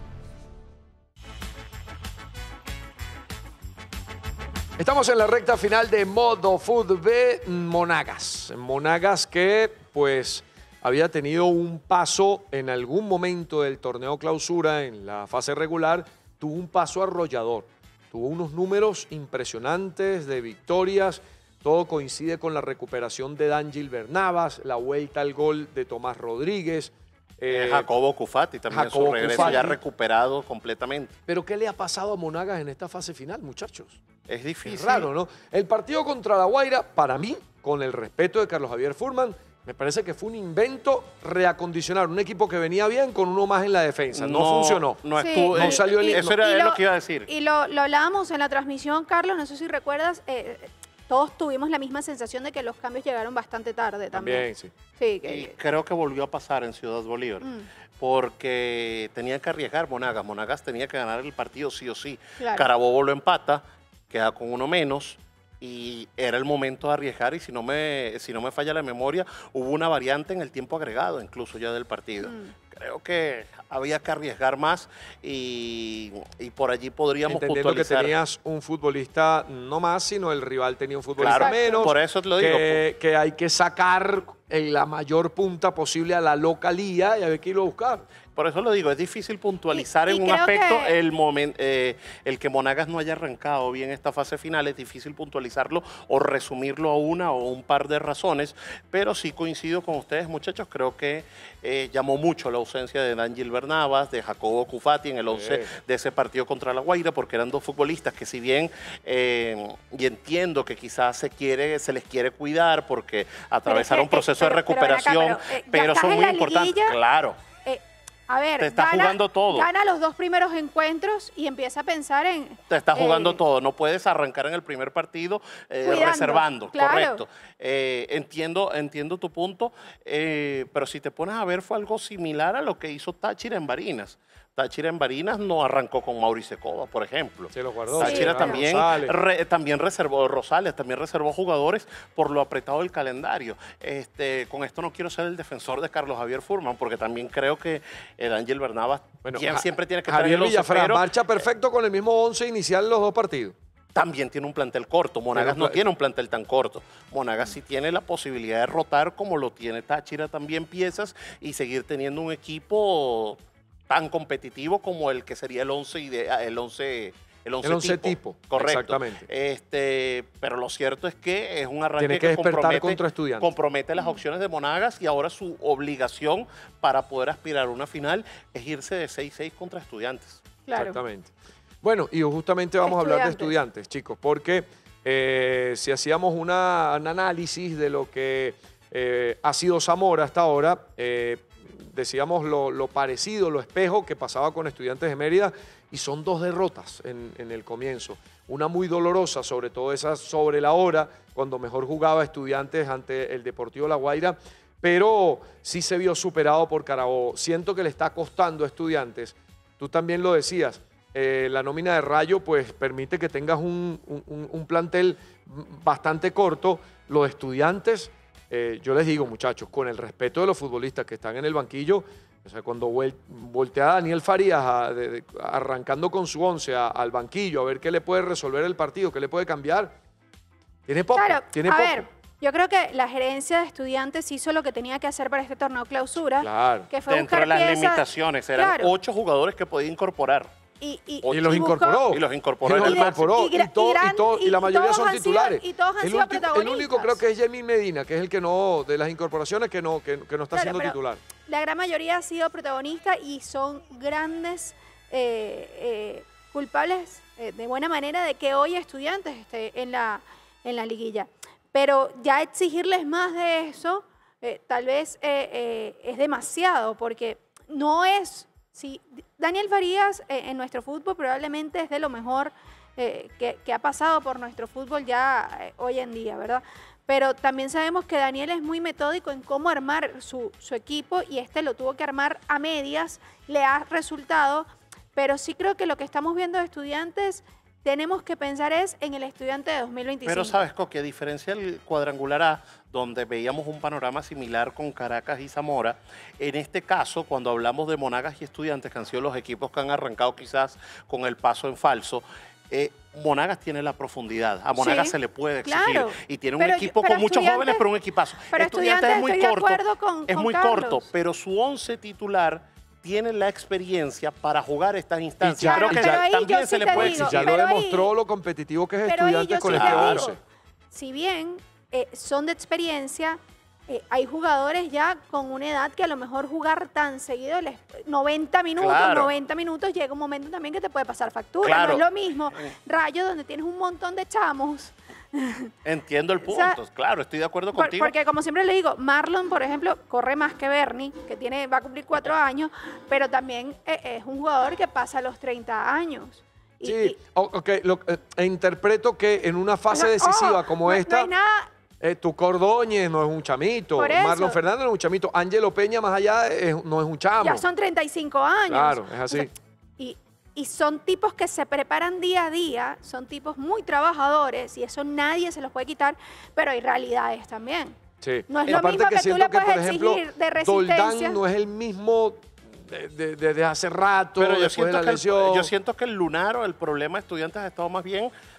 Estamos en la recta final de Modo Food B Monagas. Monagas que pues había tenido un paso en algún momento del torneo clausura en la fase regular, tuvo un paso arrollador. Tuvo unos números impresionantes de victorias. Todo coincide con la recuperación de Dan Gilbert Navas, la vuelta al gol de Tomás Rodríguez. Eh, eh, Jacobo Cufati también Jacobo su regreso Cufati. ya recuperado completamente. Pero ¿qué le ha pasado a Monagas en esta fase final, muchachos? Es difícil. Es raro, ¿no? El partido contra La Guaira, para mí, con el respeto de Carlos Javier Furman, me parece que fue un invento reacondicionar un equipo que venía bien con uno más en la defensa. No, funcionó. No Sí, estuvo. no salió el- Eso no. era Y lo que iba a decir. Y lo, lo hablábamos en la transmisión, Carlos, no sé si recuerdas, eh, todos tuvimos la misma sensación de que los cambios llegaron bastante tarde también. También, sí. Sí, Y creo que volvió a pasar en Ciudad Bolívar. Mm. Porque tenía que arriesgar Monagas. Monagas tenía que ganar el partido sí o sí. Claro. Carabobo lo empata, queda con uno menos. Y era el momento de arriesgar. Y si no me, si no me falla la memoria, hubo una variante en el tiempo agregado, incluso ya del partido. Mm. Creo que había que arriesgar más y, y por allí podríamos Entendiendo que tenías un futbolista no más, sino el rival tenía un futbolista Claro, menos. por eso te lo digo. Que, que hay que sacar en la mayor punta posible a la localía y hay que irlo a buscar. Por eso lo digo, es difícil puntualizar Y- y en un aspecto que- el, momen- eh, el que Monagas no haya arrancado bien esta fase final, es difícil puntualizarlo o resumirlo a una o un par de razones, pero sí coincido con ustedes muchachos, creo que eh, llamó mucho la ausencia de Dan Gilbert Navas, de Jacobo Cufati en el 11 de ese partido contra La Guaira, porque eran dos futbolistas que si bien, eh, y entiendo que quizás se, quiere, se les quiere cuidar porque atravesaron eh, proceso de pero- acá, recuperación, pero, eh, pero son muy importantes. liguilla. Claro. eh, a ver, Te estás gana, jugando todo. gana los dos primeros encuentros y empieza a pensar en... Te estás jugando eh, todo, no puedes arrancar en el primer partido eh, Cuidando, reservando, claro. correcto. Eh, entiendo, entiendo tu punto, pero si te pones a ver fue algo similar a lo que hizo Táchira en Barinas. Táchira en Barinas no arrancó con Mauricio Cova, por ejemplo. Se los guardó. Táchira Sí, también, Rosales. re- también reservó Rosales, también reservó jugadores por lo apretado del calendario. Este, con esto no quiero ser el defensor de Carlos Javier Furman, porque también creo que el Ángel Bernabas Bueno, quien siempre tiene que estar en Javier once, Villafran marcha perfecto con el mismo 11 inicial en los dos partidos. también tiene un plantel corto. Monagas no tiene un plantel tan corto. Monagas sí tiene la posibilidad de rotar como lo tiene Táchira también piezas y seguir teniendo un equipo tan competitivo como el que sería el 11 ide- el 11 el 11 El once tipo, Correcto. exactamente. Este, pero lo cierto es que es un arranque Tiene que despertar compromete, contra Estudiantes. compromete las opciones de Monagas y ahora su obligación para poder aspirar a una final es irse de 6-6 contra Estudiantes. Claro. Exactamente. Bueno, y justamente vamos a hablar de Estudiantes. estudiantes, chicos, porque eh, si hacíamos una- un análisis de lo que eh, ha sido Zamora hasta ahora, eh, decíamos lo, parecido, lo espejo que pasaba con estudiantes de Mérida, y son dos derrotas en, el comienzo. Una muy dolorosa, sobre todo esa sobre la hora, cuando mejor jugaba estudiantes ante el Deportivo La Guaira, pero sí se vio superado por Carabobo. Siento que le está costando a estudiantes. Tú también lo decías, eh, la nómina de Rayo pues permite que tengas un plantel bastante corto. Los estudiantes, eh, yo les digo muchachos, con el respeto de los futbolistas que están en el banquillo, o sea, cuando voltea a Daniel Farías a- de- de- arrancando con su once a- al banquillo a ver qué le puede resolver el partido, qué le puede cambiar, tiene poco, Claro, tiene a poco. ver, yo creo que la gerencia de estudiantes hizo lo que tenía que hacer para este torneo clausura, Claro. que fue Dentro buscar de las piezas- limitaciones, eran Claro. ocho jugadores que podía incorporar. Y, y- Y los incorporó. Y los incorporó Y los incorporó. Y Y, todo- y gran- y todo- y la mayoría son sido- titulares. y todos han el, sido último- el único creo que es Jamie Medina, que es el que no, de las incorporaciones, que no, que, que no está Claro, siendo titular. La gran mayoría ha sido protagonista y son grandes eh, eh, culpables eh, de buena manera de que hoy estudiantes esté en la, en la liguilla. Pero ya exigirles más de eso tal vez es demasiado porque no es... Si Daniel Farías eh, en nuestro fútbol probablemente es de lo mejor eh, que, ha pasado por nuestro fútbol ya eh, hoy en día, ¿verdad? Pero también sabemos que Daniel es muy metódico en cómo armar su, su equipo y este lo tuvo que armar a medias, le ha resultado, pero sí creo que lo que estamos viendo de estudiantes, tenemos que pensar es en el estudiante de 2025. Pero sabes, Coqui, a diferencia del cuadrangular A, donde veíamos un panorama similar con Caracas y Zamora, en este caso, cuando hablamos de Monagas y Estudiantes, que han sido los equipos que han arrancado quizás con el paso en falso, eh, Monagas tiene la profundidad, a Monagas Sí, se le puede exigir claro. y tiene un Pero equipo con muchos Estudiantes- jóvenes, pero un equipazo. pero Estudiantes es muy corto, acuerdo con- es con muy Carlos. corto, pero su once titular tiene la experiencia para jugar estas instancias. ya- Creo que ya- pero ahí también yo se sí le te puede digo, ya lo pero ahí- demostró lo competitivo que es Pero ahí yo estudiantes sí con te este digo, 11. si bien eh, son de experiencia, eh, hay jugadores ya con una edad que a lo mejor jugar tan seguido, les, 90 minutos, Claro. 90 minutos, llega un momento también que te puede pasar factura. Claro. No es lo mismo Rayo, donde tienes un montón de chamos. Entiendo el O punto, sea, claro, estoy de acuerdo Por- contigo. porque como siempre le digo, Marlon, por ejemplo, corre más que Bernie, que tiene, va a cumplir cuatro años, pero también eh, es un jugador que pasa los 30 años. Y- Sí, y- ok, lo- eh, e interpreto que en una fase decisiva oh, como no- esta, No hay nada, eh, tu Cordóñez no es un chamito. Marlon Fernández no es un chamito, Ángelo Peña más allá es- no es un chamo. ya son 35 años. Claro, es así. O sea, y, son tipos que se preparan día a día, son tipos muy trabajadores y eso nadie se los puede quitar, pero hay realidades también. Sí. No es Y lo mismo que que tú le que, por puedes ejemplo, exigir de resistencia. Doldán no es el mismo de- de- desde hace rato, Pero yo de siento, la que el, yo siento que el Lunaro, el problema de estudiantes ha estado más bien